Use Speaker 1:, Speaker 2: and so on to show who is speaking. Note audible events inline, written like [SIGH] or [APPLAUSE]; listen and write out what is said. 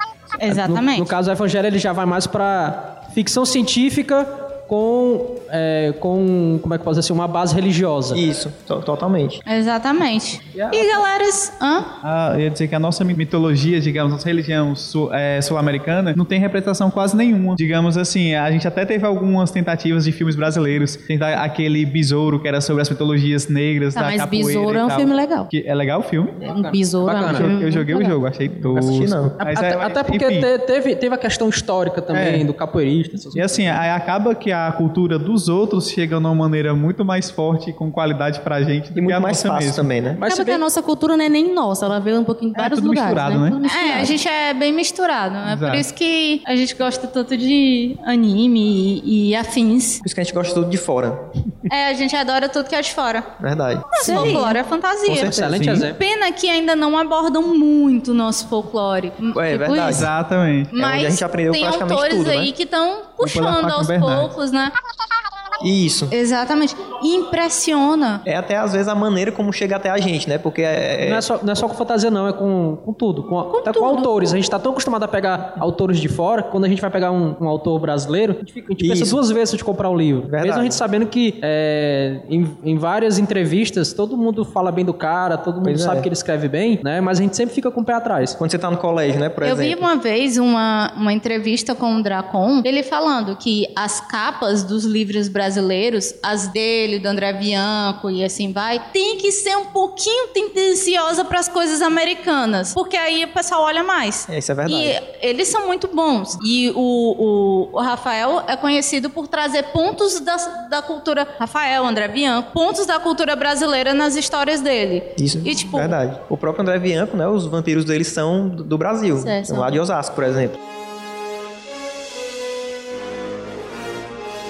Speaker 1: Exatamente.
Speaker 2: No, no caso, o Evangelho ele já vai mais pra ficção científica com, é, com como é que pode ser, uma base religiosa.
Speaker 3: Isso, to- totalmente.
Speaker 1: Exatamente. E galeras, hã?
Speaker 4: Ah, eu ia dizer que a nossa mitologia, digamos, nossa religião sul- eh, sul-americana, não tem representação quase nenhuma. Digamos assim, a gente até teve algumas tentativas de filmes brasileiros. Tem da- aquele Besouro, que era sobre as mitologias negras
Speaker 5: Tá,
Speaker 4: da
Speaker 5: mas
Speaker 4: capoeira
Speaker 5: Besouro
Speaker 4: e
Speaker 5: é um
Speaker 4: tal.
Speaker 5: filme legal.
Speaker 4: Que é legal o filme.
Speaker 5: Um besouro.
Speaker 2: Bacana.
Speaker 5: é um
Speaker 4: Eu,
Speaker 5: filme
Speaker 4: eu
Speaker 5: muito
Speaker 4: joguei o
Speaker 5: legal.
Speaker 4: jogo, achei tosco.
Speaker 3: assisti, não.
Speaker 4: Mas
Speaker 2: até,
Speaker 4: é-
Speaker 2: até porque
Speaker 4: enfim.
Speaker 2: te- teve, teve a questão histórica também
Speaker 4: É.
Speaker 2: do capoeirista. essas
Speaker 4: E assim, aí acaba que a cultura dos outros chega de uma maneira muito mais forte e com qualidade pra gente
Speaker 3: E
Speaker 4: do que a
Speaker 3: muito mais
Speaker 4: nossa
Speaker 3: fácil
Speaker 4: mesmo.
Speaker 3: também, né?
Speaker 2: Mas se
Speaker 5: Acaba que
Speaker 2: bem-
Speaker 5: a nossa cultura não é nem nossa, ela veio um pouquinho de
Speaker 4: É,
Speaker 5: vários
Speaker 4: tudo
Speaker 5: lugares.
Speaker 4: misturado, né?
Speaker 5: Tudo
Speaker 1: É, a gente é bem misturado. É por
Speaker 4: Exato.
Speaker 1: isso que a gente gosta tanto de anime e, e afins.
Speaker 3: [LAUGHS] Por isso que a gente gosta tudo de fora.
Speaker 1: É, a gente adora tudo que é de fora.
Speaker 3: Verdade.
Speaker 1: Mas folclore é fantasia.
Speaker 3: Com certeza.
Speaker 2: um Excelente
Speaker 4: Sim.
Speaker 2: exemplo.
Speaker 1: Pena que ainda não abordam muito o nosso folclore.
Speaker 3: É,
Speaker 1: Tipo
Speaker 3: verdade. É
Speaker 1: isso.
Speaker 4: Exatamente.
Speaker 3: onde a
Speaker 1: Mas
Speaker 3: gente aprendeu
Speaker 1: tem
Speaker 3: praticamente
Speaker 1: autores
Speaker 3: tudo, né?
Speaker 1: aí que estão
Speaker 4: da
Speaker 1: puxando
Speaker 4: faca
Speaker 1: aos
Speaker 4: Bernardes.
Speaker 1: poucos, né?
Speaker 3: Isso.
Speaker 1: Exatamente. Impressiona.
Speaker 3: É até às vezes a maneira como chega até a gente, né? Porque é,
Speaker 2: Não é, só, não é só com fantasia, não, é com, com tudo. Com, até com autores. A gente tá tão acostumado a pegar autores de fora, que quando a gente vai pegar um, um autor brasileiro, a gente, fica- a gente pensa
Speaker 3: Isso.
Speaker 2: duas vezes antes de comprar o livro.
Speaker 3: Verdade.
Speaker 2: Mesmo a gente sabendo que é, em, em várias entrevistas, todo mundo fala bem do cara, todo mundo
Speaker 3: Pois é.
Speaker 2: sabe que ele escreve bem, né? Mas a gente sempre fica com o pé atrás.
Speaker 3: quando você tá no colégio, né? Por
Speaker 1: eu vi
Speaker 3: exemplo.
Speaker 1: uma vez uma, uma entrevista com o Dracon, ele falando que as capas dos livros brasileiros, as dele, do André Bianco e assim vai, tem que ser um pouquinho tendenciosa para as coisas americanas, porque aí o pessoal olha mais.
Speaker 3: É, isso é verdade.
Speaker 1: E eles são muito bons. E o, o- o Rafael é conhecido por trazer pontos da, da cultura. Rafael, André Bianco, pontos da cultura brasileira nas histórias dele.
Speaker 3: Isso,
Speaker 1: E, tipo,
Speaker 3: verdade. O próprio André Bianco, né? Os vampiros deles são do, do Brasil.
Speaker 1: É,
Speaker 3: são
Speaker 1: são.
Speaker 3: lá de Osasco, por exemplo.